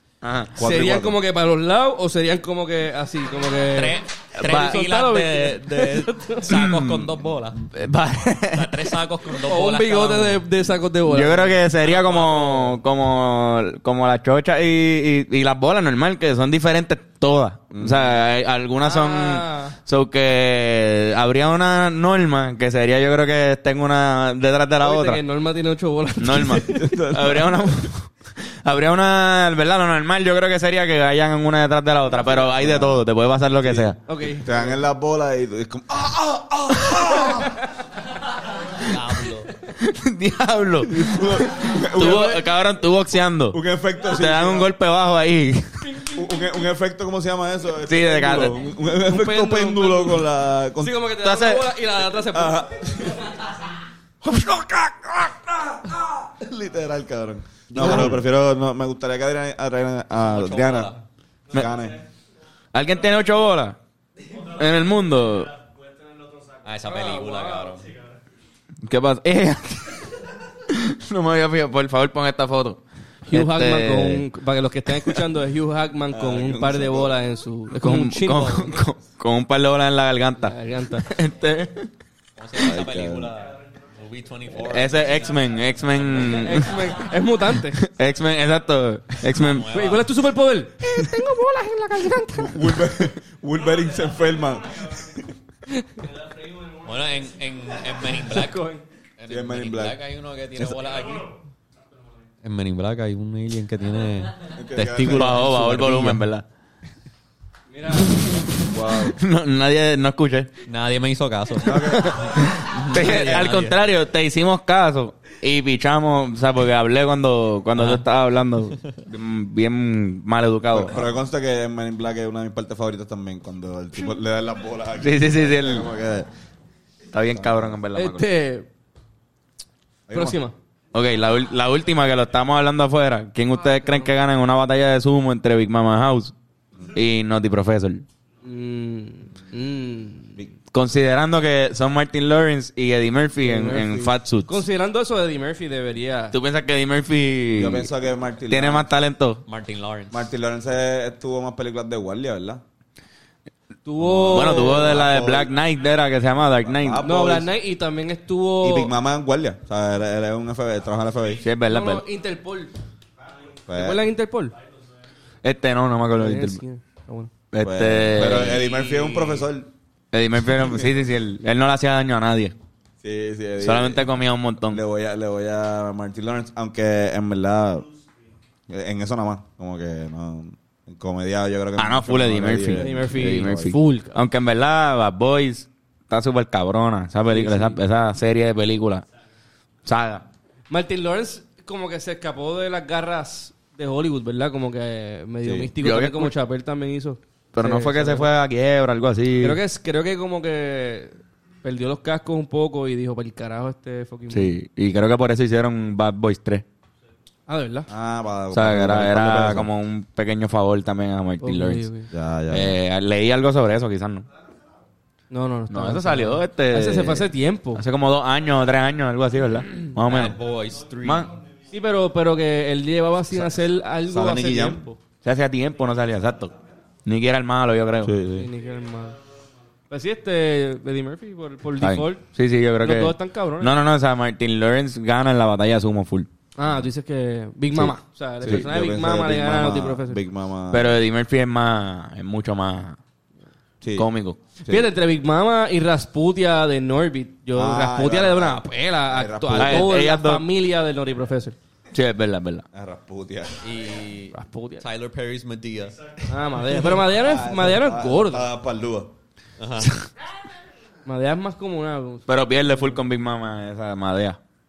Ajá. Cuatro y ¿serían cuatro. como que para los lados o serían como que así, como que... Tres, tres Va- filas de, de sacos con dos bolas. Eh, va- O sea, tres sacos con dos O un bolas. cada bigote uno. de, de sacos de bola. Yo creo que sería como, como, como las chochas y, y, y las bolas normal, que son diferentes todas. O sea, hay- algunas son, Ah. so que habría una norma que sería, yo creo que tengo una detrás de la Viste otra. que Norma tiene ocho bolas. Norma. habría una. Habría una. ¿Verdad? Lo normal yo creo que sería que vayan una detrás de la otra. Pero hay de todo. Te puede pasar lo que sea. Ok. Te dan en las bolas y es como... ¡Ah! Diablo. Diablo. Tú, eh, un, cabrón, tú boxeando. un efecto... sí, Te dan un golpe bajo ahí. Un, un- un efecto, ¿cómo se llama eso? Este, Sí, Péndulo. de cada- Un, un efecto péndulo, un péndulo, con la... Con... Sí, como que te Tú da una haces- bola y la de atrás se pone. Ajá. ah, Literal, cabrón. No, pero prefiero... No, me gustaría que Adriana... Adriana, a Adriana Me- gane. ¿Alguien tiene ocho bolas? En el mundo. Ah, esa película, cabrón. ¿Qué pasa? Eh. no me había fijado. Por favor, pon esta foto. Hugh Este, Ah, Hackman con un, para que los que estén escuchando es Hugh Hackman con un par de bolas en su es como un con, chin bone con- con- con un par de bolas en la en la garganta. garganta. Este. ¿Cómo se llama esa película? Movie 24. Ese es X-Men, X-Men. X-Men, es mutante. X-Men, exacto. X-Men. Güey, ¿Cuál es tu superpoder? Wolver- Wolverine se enferma. Bueno, en, en, en Men in Black. En, Sí, en Men in Black. hay uno que tiene bolas aquí. En Men in Black hay un alien que tiene testículos Bajó, bajó el volumen, ¿verdad? Wow. No, nadie, no escuché. Nadie me hizo caso. Te- Nadie, al nadie. contrario, te hicimos caso y pichamos, o sea, porque hablé cuando, cuando tú estabas hablando bien, bien mal educado. Pero, pero que consta que Men in Black es una de mis partes favoritas también, cuando el tipo le dan las bolas aquí. Sí, sí, sí, sí, el- Como que- hay Está bien cabrón, en verdad. Paco. Este, una- próxima. Ok, la, ul- la última que lo estamos hablando afuera. ¿Quién ustedes creen que gana en una batalla de sumo entre Big Mama House y Naughty Professor? Mm, mm. Considerando que son Martin Lawrence y Eddie Murphy en, en Fat Suits. Considerando eso de Eddie Murphy debería ¿Tú piensas que Eddie Murphy Yo pienso que Martin tiene más Lawrence- talento? Martin Lawrence. Martin Lawrence estuvo más películas de guardia, ¿verdad? tuvo Bueno, tuvo de la de Papo. Black Knight, era que se llama Dark Knight. Oh. Ah, no Boys. Black Knight y también estuvo Y Big Mama en guardia. O sea, él, él es un FBI, trabaja en la FBI. Oh. Sí, es no, verdad, es no, verdad. Eh, Interpol. Pues- ¿Te acuerdas de Interpol? Este no, no me acuerdo. del Sí, tipo. ah, bueno. Este, pues- Pero Eddie Murphy es un profesor. Eddie Murphy, era- sí, sí, sí. Él, él no le hacía daño a nadie. Sí, sí, Eddie. Solamente comía un Le montón. voy a, le voy a Martin Lawrence, aunque en verdad, en eso nada más, como que no, en comedia yo creo que... Ah, no, full Eddie Murphy. Eddie Murphy. Eddie Murphy. Full. Aunque en verdad, Bad Boys está súper cabrona. Esa, película, Esa, esa serie de películas. Saga. Martin Lawrence como que se escapó de las garras de Hollywood, ¿verdad? Como que medio Sí. místico Yo también, había como Chappelle también hizo. Pero no Sí, fue que sí. se fue a quiebra o algo así. Creo que es- creo que como que perdió los cascos un poco y dijo, "Para el carajo este fucking Sí, y creo que por eso hicieron Bad Boys 3. Ah, de verdad. Ah, para... O sea, que para- era, para- era para- como un pequeño favor también a Martin Ok, Lawrence. ok. Ya, ya. Eh, leí algo sobre eso, quizás no. No, no, no. No, estaba- eso salió este. Ah, ese se fue hace tiempo. Ah, Hace como dos años, tres años, algo así, ¿verdad? Más o menos. Bad Boys 3. Más. Sí, pero, pero que él llevaba sin hacer algo sale hace Nicky Jam. tiempo. Se hacía tiempo, no salía, exacto. Ni que era el malo, yo creo. Sí, sí. Y Nicki Minaj. Pues sí, este Eddie Murphy por, por Está bien. default. Sí, sí, yo creo No que. todos están cabrones. No, no, no. O sea, Martin Lawrence gana en la batalla de Sumo Full. Ah, tú dices que Big Sí. Mama. O sea, la Sí, persona de yo Big pensé Mama que le Big gana a Mama- Naughty Professor. Big Mama. Pero Eddie Murphy es más. Es mucho más sí. cómico. Fíjate, entre Big Mama y Rasputia de Norbit, yo Ah, Rasputia ahí va. le da una pela a, Ay, to- Rasputia. a toda Ay, la ellas dos. familia del Naughty Professor. Sí, es verdad, es verdad. Ah, Rasputia. Y Rasputia. Tyler Perry's Medea. Ah, Madea. Pero Madea no es, Madea no Ah, es gorda. Está paldúa. Madea es más como una... Pero pierde full con Big Mama esa madea.